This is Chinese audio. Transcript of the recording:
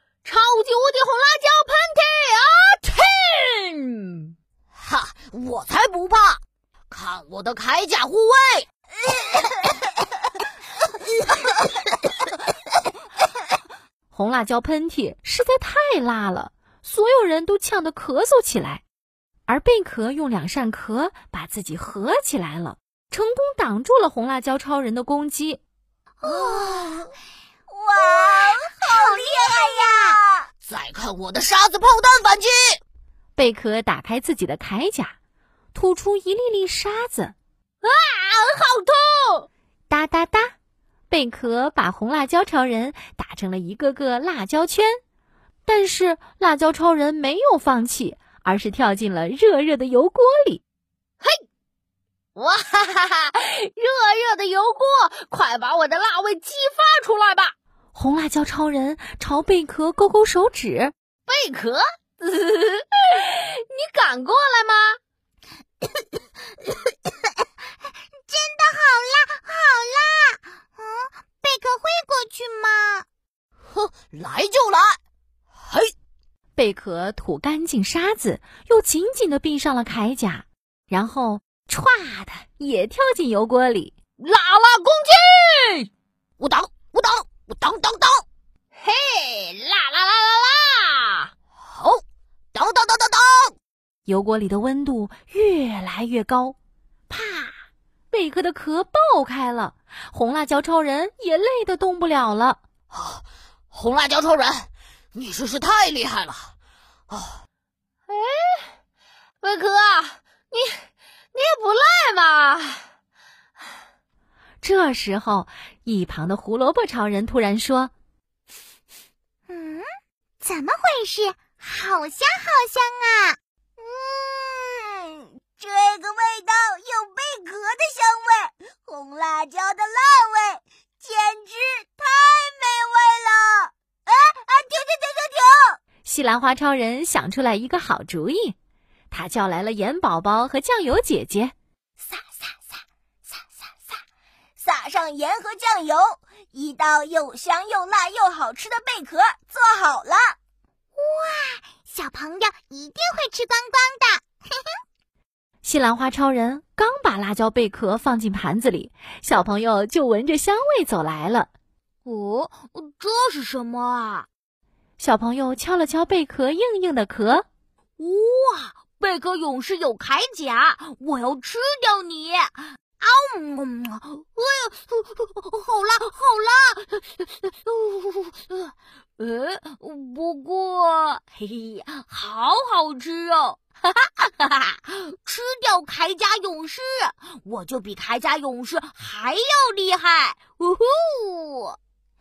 超级无敌红辣椒喷嚏啊！停！哈，我才不怕！看我的铠甲护卫！红辣椒喷嚏实在太辣了，所有人都呛得咳嗽起来。而贝壳用两扇壳把自己合起来了，成功挡住了红辣椒超人的攻击。哦，哇，好厉害呀！再看我的沙子炮弹反击！贝壳打开自己的铠甲，吐出一粒粒沙子，好痛！哒哒哒！贝壳把红辣椒超人打成了一个个辣椒圈，但是辣椒超人没有放弃，而是跳进了热热的油锅里。哇哈哈哈！热热的油锅，快把我的辣味激发出来吧！红辣椒超人朝贝壳勾勾手指，贝 壳，你敢过来吗？嗯贝壳会过去吗？哼，来就来！嘿，贝壳吐干净沙子，又紧紧地闭上了铠甲，然后歘的也跳进油锅里。辣辣攻击！我挡，我挡，我挡挡挡！嘿，辣辣辣辣辣！好，挡挡挡挡挡！油锅里的温度越来越高，啪！贝壳的壳爆开了，红辣椒超人也累得动不了了。红辣椒超人，你真是太厉害了！贝壳，你你也不赖嘛！这时候，一旁的胡萝卜超人突然说嗯，怎么回事？好香好香啊！嗯，这个味道有贝壳的香味，红辣椒的辣味，简直太美味了！哎哎，停停停停停！：“西兰花超人想出来一个好主意。”他叫来了盐宝宝和酱油姐姐。撒撒撒撒撒撒，撒上盐和酱油，一道又香又辣又好吃的贝壳做好了。小朋友一定会吃光光的。西兰花超人刚把辣椒贝壳放进盘子里，小朋友就闻着香味走来了。哦，这是什么啊？小朋友敲了敲贝壳硬硬的壳，哇，贝壳勇士有铠甲，我要吃掉你！啊、嗯，哎呀，好辣，好辣！呃，不过，嘿嘿，好好吃哦！ 哈哈哈哈！吃掉铠甲勇士，我就比铠甲勇士还要厉害！呜呼！